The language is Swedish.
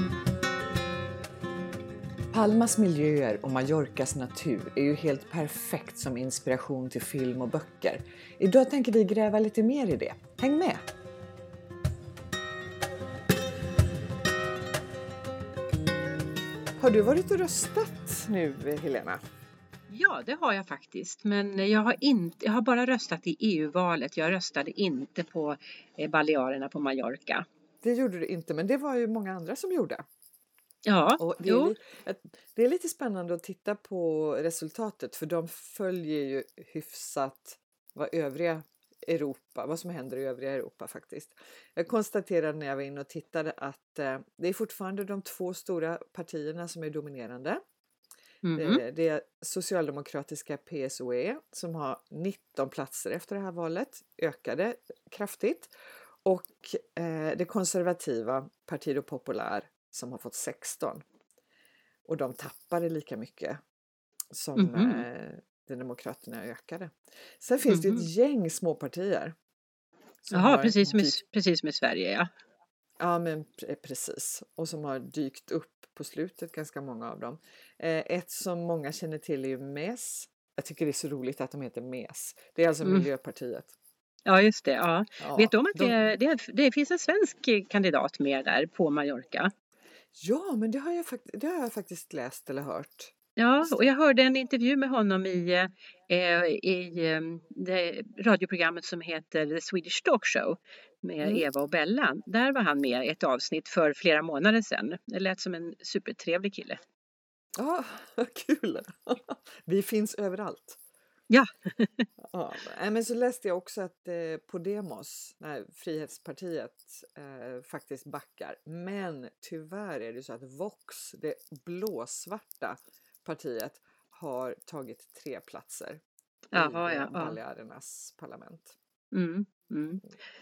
Palmas miljöer och Mallorcas natur är ju helt perfekt som inspiration till film och böcker. Idag tänker vi gräva lite mer i det. Häng med! Har du varit och röstat nu, Helena? Ja, det har jag faktiskt. Men jag har, inte, jag har bara röstat i EU-valet. Jag röstade inte på eh, Balearerna på Mallorca. Det gjorde du inte, men det var ju många andra som gjorde. Ja, det, är, li- det är lite spännande att titta på resultatet för de följer ju hyfsat vad övriga Europa, vad som händer i övriga Europa faktiskt. Jag konstaterade när jag var inne och tittade att eh, det är fortfarande de två stora partierna som är dominerande. Mhm. Det, det är socialdemokratiska PSOE som har 19 platser efter det här valet, ökade kraftigt. Och eh, det konservativa Partido Popular som har fått 16. Och de tappade lika mycket som eh, de Demokraterna ökade. Sen finns det ju Mhm. ett gäng småpartier. Jaha, precis som, i, precis som i Sverige ja. Ja, men pre- precis. Och som har dykt upp på slutet, ganska många av dem. Eh, ett som många känner till är ju MES. Jag tycker det är så roligt att de heter MES. Det är alltså Mm. Miljöpartiet. Ja, just det. Ja. Ja, Vet du om att de- det, det, det finns en svensk kandidat med där på Mallorca? Ja, men det har, jag det har jag faktiskt läst eller hört. Ja, och jag hörde en intervju med honom i, eh, i eh, det radioprogrammet som heter The Swedish Talk Show med Mm. Eva och Bella. Där var han med i ett avsnitt för flera månader sedan. Det lät som en supertrevlig kille. Ja, vad kul! Vi finns överallt. Ja. ja, men så läste jag också att eh, Podemos, nej, Frihetspartiet, eh, faktiskt backar. Men tyvärr är det så att Vox, det blåsvarta partiet, har tagit tre platser Jaha, i ja, eh, ja. Balearernas parlament. Mm, mm.